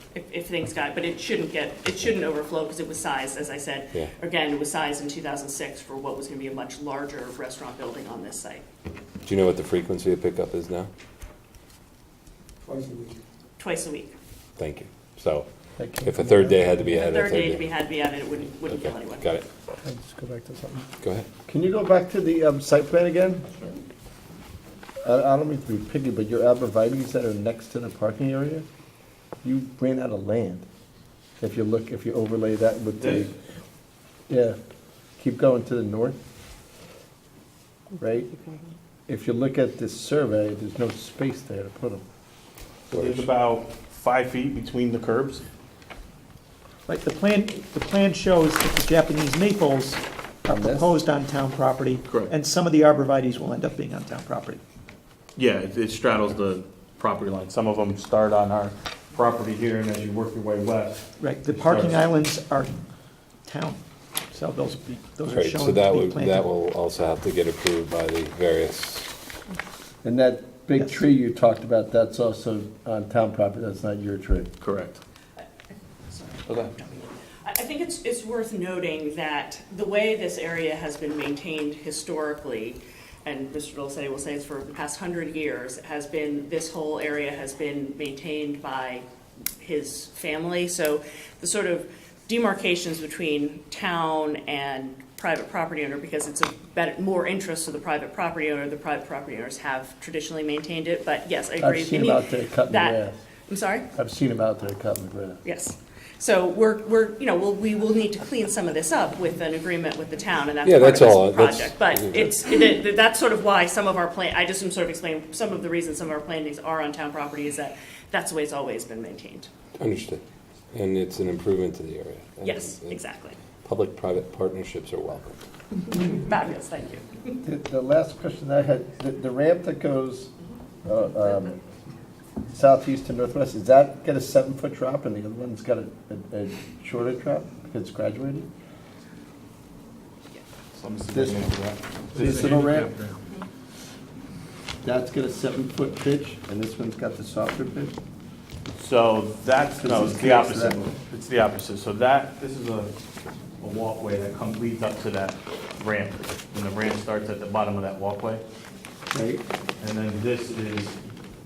If, if things got, but it shouldn't get, it shouldn't overflow because it was sized, as I said. yeah. Again, it was sized in two thousand six for what was gonna be a much larger restaurant building on this site, Do you know what the frequency of pickup is now? Twice a week. twice a week. Thank you. So That came if a from- third day had to be The added, a third day to be had, be added, it wouldn't, wouldn't kill Okay, anyone. Got it. I'll just go back to something. Go ahead. Can you go back to the um, site plan again? I I don't mean to be picky, but your arborvitae's that are next to the parking area, you ran out of land. If you look, if you overlay that with the, yeah, keep going to the north, right? If you look at this survey, there's no space there to put them. So There's about five feet between the curbs. Like, the plan, the plan shows that the Japanese maples are On this? proposed on town property. Correct. And some of the arborvitae's will end up being on town property. Yeah, it it straddles the property line. Some of them start on our property here, and as you work your way west. Right, the Sorry. parking islands are town, so those, be- those are Right, shown so to that be would, that planted. will also have to get approved by the various, And that big Yes. tree you talked about, that's also on town property, that's not your tree. Correct. Sorry. Okay. I, I think it's, it's worth noting that the way this area has been maintained historically, and Mr. Dulcetti will say it's for the past hundred years, has been, this whole area has been maintained by his family. So the sort of demarcations between town and private property owner, because it's a better, more interest to the private property owner, the private property owners have traditionally maintained it, but yes, I agree. I've seen We need- them out there cutting that- grass. I'm sorry? I've seen them out there cutting the grass. Yes. So we're, we're, you know, we'll, we will need to clean some of this up with an agreement with the town, and that's Yeah, part that's all, of this that's- project. But it's, it- it- that's sort of why some of our plan, I just am sort of explaining, some of the reasons some of our plantings are on town property is that that's the way it's always been maintained. understood. And it's an improvement to the area. And- Yes, and exactly. Public-private partnerships are welcome. Fabulous, thank you. The the last question I had, the- the ramp that goes uh, um, southeast to northwest, is that got a seven-foot drop and the other one's got a- a a shorter drop because it's graduated? This- This little ramp? That's got a seven-foot pitch and this one's got the softer pitch? So that's, no, it's the This is opposite. curious, It's the opposite. So that, this is a, a walkway that comes, leads up to that ramp. And the ramp starts at the bottom of that walkway. Right? And then this is